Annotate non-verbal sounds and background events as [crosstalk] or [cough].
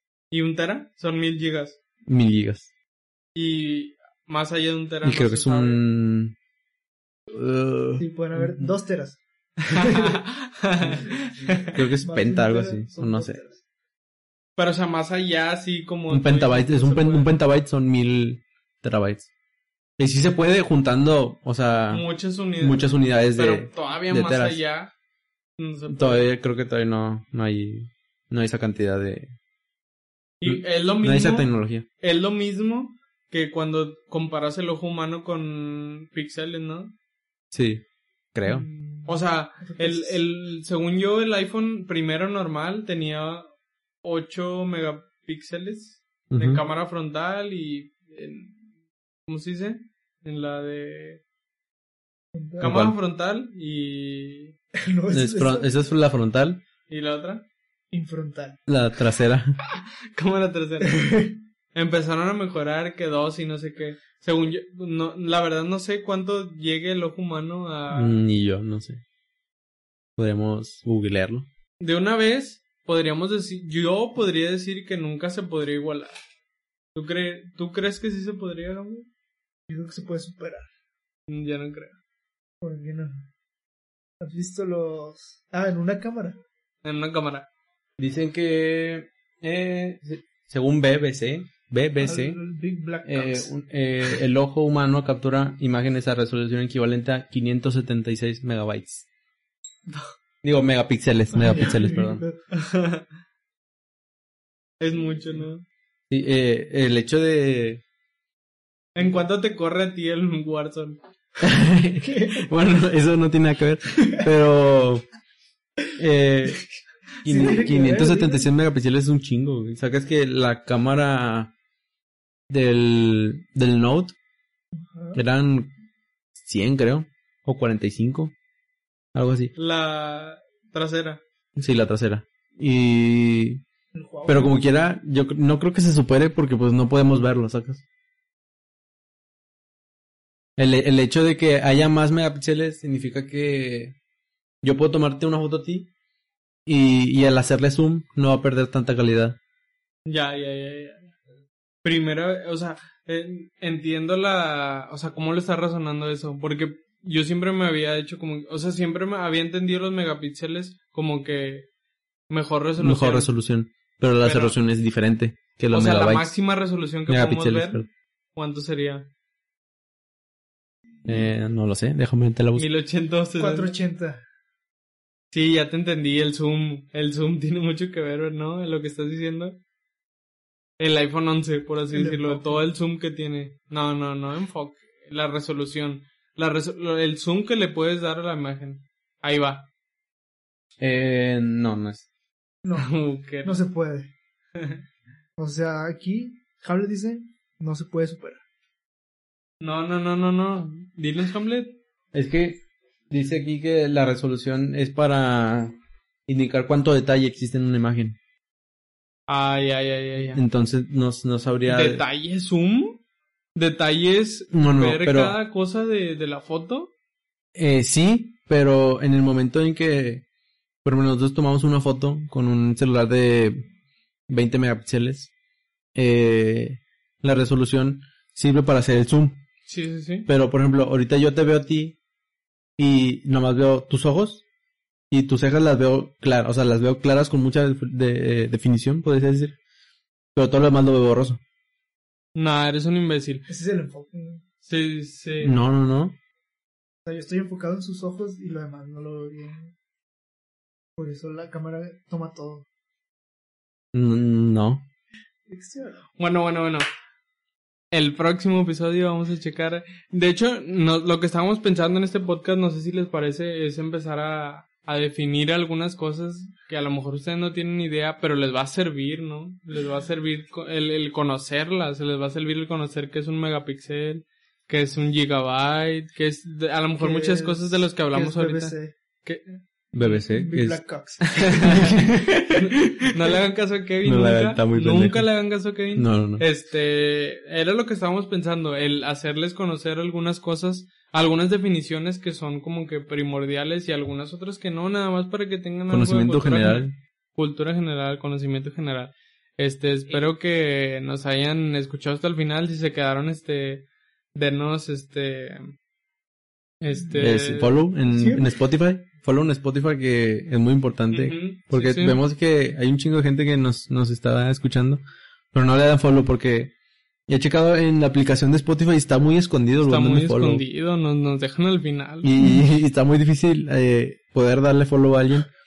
¿Y un tera? Son mil gigas. Mil gigas. Y más allá de un tera. Y no creo se que es sabe. un... Uh, Sí, pueden haber Ujú. dos teras. [laughs] creo que es Más penta, un algo tera, así. son o No dos sé. teras. Pero, o sea, más allá, así como. Un tú dices, pentabyte, es se un, pen- puede. un pentabyte son mil terabytes. Y sí se puede juntando, o sea, Muchas unidades. muchas unidades Pero de... todavía de más teras. allá. no se puede. Todavía creo que todavía no, no hay no hay esa cantidad de Y es lo no hay esa mismo. tecnología. es lo mismo que cuando comparas el ojo humano con píxeles, ¿no? Sí, creo. O sea, el, el, según yo, el iPhone primero normal tenía 8 megapíxeles Mm, de Ujú. cámara frontal y. en- ¿Cómo se dice? En la de. Cámara cuál? frontal y. [laughs] No, es, Es fron- es esa es la frontal, ¿Y la otra? [laughs] infrontal. la trasera. Cámara tercera. Empezaron a mejorar que dos y no sé qué. Según yo, no, la verdad no sé cuánto llegue el ojo humano a... [laughs] Ni yo, no sé. Podríamos googlearlo. De una vez, podríamos decir, yo podría decir que nunca se podría igualar. ¿Tú, cre- ¿tú crees que sí se podría, Gabriel? Yo creo que se puede superar. Mm, Ya no creo. ¿Por qué no? ¿Has visto los. Ah, en una cámara. En una cámara. Dicen que eh, se- según BBC, BBC Al- al Big Black eh, Cocks. un- eh, el ojo humano captura imágenes a resolución equivalente a 576 megabytes. Digo [laughs] megapíxeles, megapíxeles, perdón. es mucho, ¿no? Sí, eh, el hecho de ¿En cuánto te corre a ti el Warzone? [laughs] bueno, eso no tiene nada que ver, pero [laughs] eh, Sí tiene que ver, 576 megapíxeles es un chingo. güey. Sacas que la cámara del, del Note Ajá. eran 100, creo, o 45, algo así. La trasera. Sí, la trasera. Y El Huawei. pero como quiera, yo cr- no creo que se supere porque pues no podemos verlo, sacas. El, el hecho de que haya más megapíxeles significa que yo puedo tomarte una foto a ti y, y al hacerle zoom no va a perder tanta calidad. Ya, ya, ya, ya. Primero, o sea, eh, entiendo la, o sea, cómo lo está razonando eso, porque yo siempre me había hecho como, o sea, siempre me había entendido los megapíxeles como que mejor resolución. Mejor resolución. Pero la Pero- resolución es diferente que O los sea, la megabytes. máxima resolución que podemos megapíxeles, ver, ¿cuánto sería? perdón. Eh, no lo sé, déjame te la busco. 1080 o 60. 480. Sí, ya te entendí, el zoom, el zoom [laughs] tiene mucho que ver, ¿no? En lo que estás diciendo. El iPhone 11, por así El decirlo, enfoque. todo el zoom que tiene. No, no, no, enfoque, la resolución, la reso- lo- el zoom que le puedes dar a la imagen. Ahí va. [laughs] Eh, no, no es. No, Ok. no se puede. O sea, aquí, Hamlet dice, no se puede superar. No, no, no, no, no. Diles Hamlet. Es que dice aquí que la resolución es para indicar cuánto detalle existe en una imagen. Ay, ay, ay, ay. ay. Entonces no, no sabría. Detalles zoom, detalles No, no, ver pero cada cosa de, de la foto. eh, sí, pero en el momento en que, por ejemplo, nosotros tomamos una foto con un celular de 20 megapíxeles, eh, la resolución sirve para hacer el zoom. Sí, sí, sí. Pero, por ejemplo, ahorita yo te veo a ti y nomás veo tus ojos y tus cejas las veo claras, o sea, las veo claras con mucha def- de- eh, definición, podrías decir. Pero todo lo demás lo veo borroso. Nah, eres un imbécil. Ese es el enfoque. O Sí, sí. No, no, no. sea, yo estoy enfocado en sus ojos y lo demás no lo veo bien. Por eso la cámara toma todo. Mm, No. Exterior. Bueno, bueno, bueno. El próximo episodio vamos a checar. De hecho, no- lo que estábamos pensando en este podcast, no sé si les parece, es empezar a, a definir algunas cosas que a lo mejor ustedes no tienen idea, pero les va a servir, ¿no? Les va a servir co- el, el conocerlas, les va a servir el conocer qué es un megapíxel, qué es un gigabyte, que es de- a lo mejor Que muchas es- cosas de las que que hablamos es ahorita. BBC, que- BBC Big es Black Cox. [laughs] no le hagan caso a Kevin No le nunca. hagan- está muy nunca pendejo. le hagan caso a Kevin. No, no, no. Este, era lo que estábamos pensando, el hacerles conocer algunas cosas, algunas definiciones que son como que primordiales y algunas otras que no, nada más para que tengan Conocimiento algo de cultura general. gen- Cultura general, conocimiento general. Este, espero que nos hayan escuchado hasta el final, si se quedaron este, denos este, este, Es follow en, Sí. en Spotify. Follow en Spotify que es muy importante. Ujú, Porque sí, sí. vemos que hay un chingo de gente que nos, nos está escuchando, pero no le dan follow porque he checado en la aplicación de Spotify y está muy escondido el Está botón de muy follow. escondido, nos, nos dejan al final. Y, y está muy difícil eh, poder darle follow a alguien,